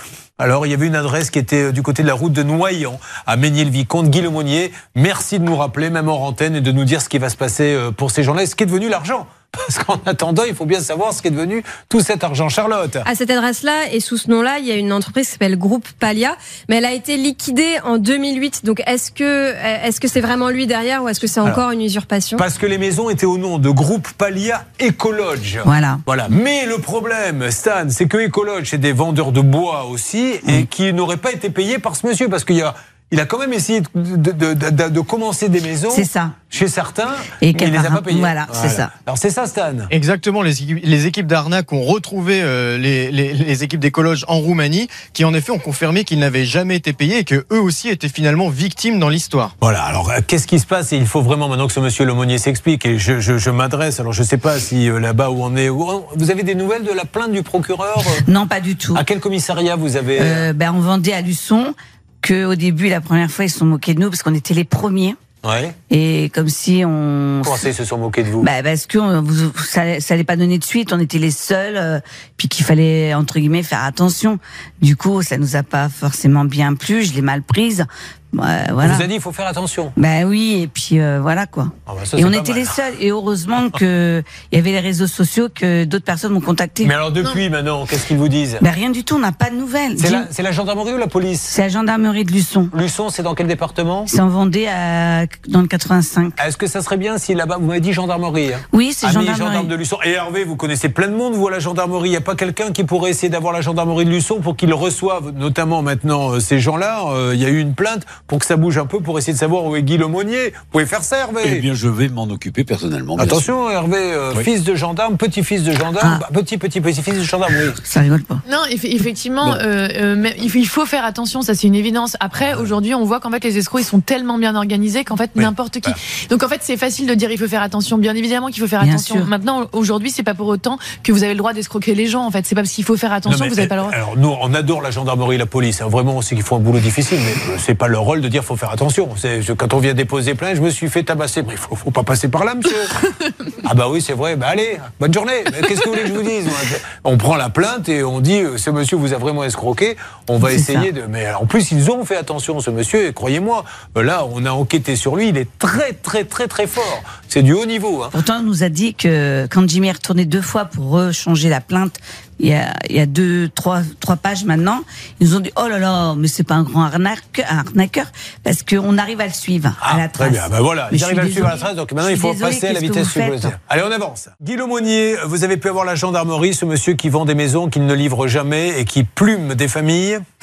Alors, il y avait une adresse qui était euh, du côté de la route de Noyant, à Ménier-le-Vicomte, Guy Lemonnier. Merci de nous rappeler, même hors antenne, et de nous dire ce qui va se passer euh, pour ces gens-là et ce qui est devenu l'argent. Parce qu'en attendant, il faut bien savoir ce qui est devenu tout cet argent. Charlotte À cette adresse-là et sous ce nom-là, il y a une entreprise qui s'appelle Groupe Palia, mais elle a été liquidée en 2008. Donc est-ce que euh, est-ce que c'est vraiment lui derrière ou est-ce que c'est Alors, encore une usurpation Parce que les maisons étaient au nom de groupe Palia Écolodge. Voilà. Voilà. Mais le problème, Stan, c'est que Écolodge, c'est des vendeurs de bois aussi, et qui n'auraient pas été payés par ce monsieur, parce qu'il y a. Il a quand même essayé de, de- de- de- de commencer des maisons C'est ça. chez certains Et mais il les a pas qu'apparemment- payés. voilà, c'est ça. Alors c'est ça, Stan. Exactement, les équipes, les équipes d'arnaque ont retrouvé euh, les, les- les équipes d'écologes en Roumanie, qui en effet ont confirmé qu'ils n'avaient jamais été payés et que eux aussi étaient finalement victimes dans l'histoire. Voilà, alors euh, qu'est-ce qui se passe Et il faut vraiment maintenant que ce monsieur Lemonnier s'explique. Et je, je- je m'adresse, alors je ne sais pas si euh, là-bas où on est. où on- vous avez des nouvelles de la plainte du procureur euh, Non, pas du tout. À quel commissariat vous avez Euh, ben, on vendait à Luçon que au début, la première fois, ils se sont moqués de nous parce qu'on était les premiers. euh, Ouais. Et comme si on... Comment ça, ils se sont moqués de vous Bah, parce que on- vous, ça, ça allait pas donner de suite, on était les seuls, euh, puis qu'il fallait entre guillemets faire attention. Du coup, ça nous a pas forcément bien plu, je l'ai mal prise. Ouais, On voilà. vous a dit, il faut faire attention. Bah oui, et puis euh, voilà quoi. Ah bah, ça, et c'est on pas était mal. les seuls. Et heureusement que il y avait les réseaux sociaux que d'autres personnes m'ont contacté. Mais alors depuis maintenant, qu'est-ce qu'ils vous disent Bah rien du tout, on n'a pas de nouvelles. C'est Dis- la, c'est la gendarmerie ou la police C'est la gendarmerie de Luçon. Luçon, c'est dans quel département C'est en Vendée à, dans le 85. Est-ce que ça serait bien si là-bas, vous m'avez dit gendarmerie hein Oui, c'est Amis gendarmerie. gendarmes de Luçon. Et Hervé, vous connaissez plein de monde, vous, à la gendarmerie. Il n'y a pas quelqu'un qui pourrait essayer d'avoir la gendarmerie de Luçon pour qu'ils reçoivent, notamment maintenant, euh, ces gens-là. Euh, Il y a eu une plainte pour que ça bouge un peu, pour essayer de savoir où est Guy Lemonnier. Vous pouvez faire ça, Hervé. Eh bien, je vais m'en occuper personnellement. bien sûr. Attention, Hervé, euh, Oui. fils de gendarme, petit-fils de gendarme, Ah. bah, petit, petit, petit-fils de gendarme, oui. Ça rigole pas. Non, eff- effectivement, euh, euh, mais il faut- il faut faire attention, ça c'est une évidence. Après, aujourd'hui, on voit qu'en fait les escrocs ils sont tellement bien organisés qu'en fait Oui. Bah. n'importe qui. Donc en fait, c'est facile de dire il faut faire attention. Bien évidemment qu'il faut faire Bien attention. sûr. Maintenant, aujourd'hui, c'est pas pour autant que vous avez le droit d'escroquer les gens. En fait, c'est pas parce qu'il faut faire attention Non, mais, eh, que vous n'avez pas le droit. Alors nous, on adore la gendarmerie, et la police. hein. Vraiment, on sait qu'ils font un boulot difficile, mais euh, c'est pas leur rôle de dire faut faire attention. C'est je- quand on vient déposer plainte, je me suis fait tabasser. Mais il faut, faut pas passer par là, monsieur. ah bah oui, c'est vrai. Bah allez, bonne journée. Mais Qu'est-ce que vous voulez que je vous dise moi On prend la plainte et on dit euh, ce monsieur vous a vraiment escroqué. On va C'est essayer de. Mais en plus, ils ont fait attention, ce monsieur. Et croyez-moi, euh, là, on a enquêté sur lui. Il est très, très, très, très fort. C'est du haut niveau. hein. Pourtant, on nous a dit que quand Jimmy est retourné deux fois pour changer la plainte, il y a, il y a deux, trois, trois pages maintenant, ils nous ont dit oh là là, mais c'est pas un grand arnaque, un arnaqueur, parce qu'on arrive à le suivre Ah, à la trace. Très bien, ben voilà, Mais ils je arrivent suis à le suivre à la désolée. trace, donc maintenant Je il suis faut désolée, passer à la qu'est-ce que vitesse vous supérieure. faites Allez, on avance. Guy Lemonnier, vous avez pu avoir la gendarmerie, ce monsieur qui vend des maisons, qui ne livre jamais et qui plume des familles.